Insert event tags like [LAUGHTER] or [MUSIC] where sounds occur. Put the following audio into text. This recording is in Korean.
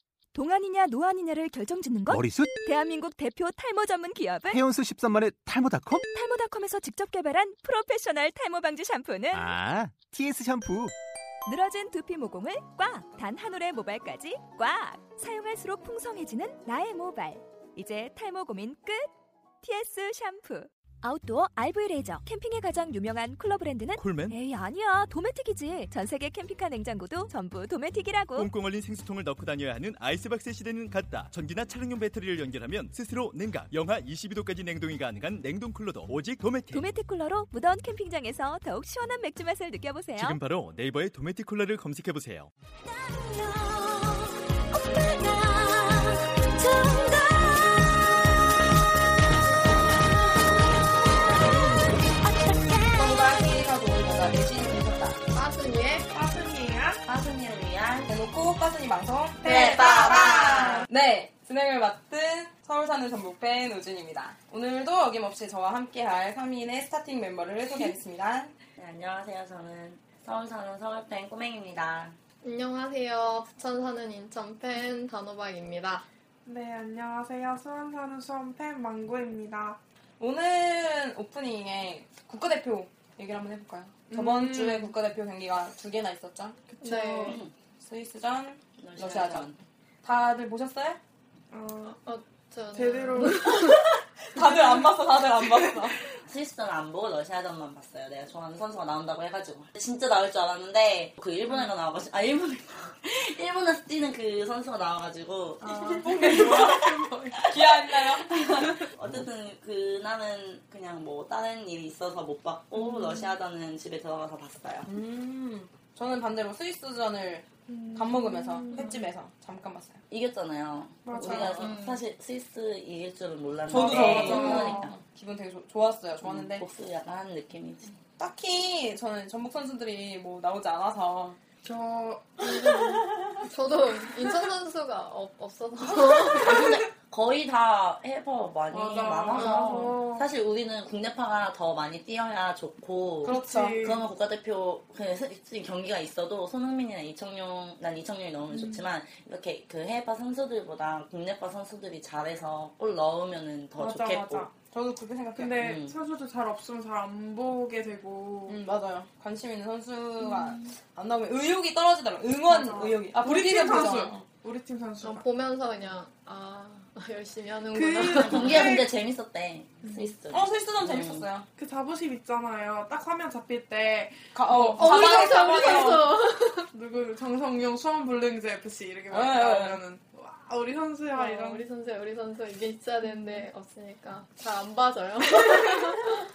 동안이냐 노안이냐를 결정짓는 건 머리숱 대한민국 대표 탈모 전문 기업은 헤어스 13만의 탈모닷컴 탈모닷컴에서 직접 개발한 프로페셔널 탈모 방지 샴푸는 아 TS 샴푸 늘어진 두피 모공을 꽉 단 한 올의 모발까지 꽉 사용할수록 풍성해지는 나의 모발 이제 탈모 고민 끝 TS 샴푸 아웃도어 RV 레저 캠핑에 가장 유명한 쿨러 브랜드는 콜맨? 에이 아니야 도메틱이지 전 세계 캠핑카 냉장고도 전부 도메틱이라고 꽁꽁 얼린 생수통을 넣고 다녀야 하는 아이스박스 시대는 갔다. 전기나 차량용 배터리를 연결하면 스스로 냉각, 영하 22도까지 냉동이 가능한 냉동 쿨러도 오직 도메틱. 도메틱 쿨러로 무더운 캠핑장에서 더욱 시원한 맥주 맛을 느껴보세요. 지금 바로 네이버에 도메틱 쿨러를 검색해 보세요. 빠순이라고 뭔가 내신 보셨다. 빠순이의 빠순이야 빠순이를 위한 대놓고 빠순이 방송 대빠방 네 진행을 맡은 서울 사는 전북팬 우준입니다. 오늘도 어김없이 저와 함께할 3인의 스타팅 멤버를 소개하겠습니다. 네, 안녕하세요. 저는 서울 사는 서울팬 꼬맹입니다. 안녕하세요. 부천 사는 인천 팬 단호박입니다. 네, 안녕하세요. 수원 사는 수원팬 망고입니다. 오늘 오프닝에 국가대표 얘기를 한번 해볼까요? 저번 주에 국가대표 경기가 두 개나 있었죠. 네. 스위스전, 러시아전. 다들 보셨어요? 어, 저는 네. 제대로 다들 안 봤어, 다들 안 봤어. 스위스전 안 보고 러시아전만 봤어요. 내가 좋아하는 선수가 나온다고 해가지고 진짜 나올 줄 알았는데 그 일본에서 나와가지고 아 일본에 [LAUGHS] 일본에서 뛰는 그 선수가 나와가지고 기아했나요? 어쨌든 그날은 그냥 뭐 다른 일이 있어서 못 봤고 러시아전은 집에 들어가서 봤어요. 음, 저는 반대로 스위스전을 밥 먹으면서 횟집에서 잠깐 봤어요. 이겼잖아요. 맞아요. 우리가 음. 사실 스위스 이길 줄은 몰랐는데 저도 음. 네. 저도. 그러니까 음, 기분 되게 좋- 좋았어요. 좋았는데 복수 약간 하는 느낌이지. 딱히 저는 전북 선수들이 뭐 나오지 않아서 저 저도 인천 선수가 없, 없어서 아, 거의 다 해버 많이 맞아, 어. 많아서 맞아. 사실 우리는 국내파가 더 많이 뛰어야 좋고 그렇죠. 러면 국가대표 그 스- 경기가 있어도 손흥민이나 이청용 난 이청용이 넣으면 음. 좋지만 이렇게 그 해외파 선수들보다 국내파 선수들이 잘해서 골 넣으면은 더 맞아 좋겠고 맞아. 저도 그렇게 생각해요. 근데 음. 선수도 잘 없으면 잘 안 보게 되고 음, 맞아요. 관심 있는 선수가 안 나오면 의욕이 떨어지더라고요. 응원 의욕이. 아, 우리 팀 보기는 보죠. 선수 우리 팀 선수 어, 보면서 그냥 아 열심히 하는구나. 그 경기가 근데 재밌었대 스위스 어, 실수전 재밌었어요. 그 자부심 있잖아요. 딱 화면 잡힐 때 가, 어, 어, 우리 가방에 선수 우리 가방에 선수 누구 정성용 수원 블루잉즈 FC 이렇게 막 예, 예. 나오면은 와 우리 선수야 어, 이런 우리 선수 우리 선수 이게 있어야 되는데 없으니까 잘 안 봐져요.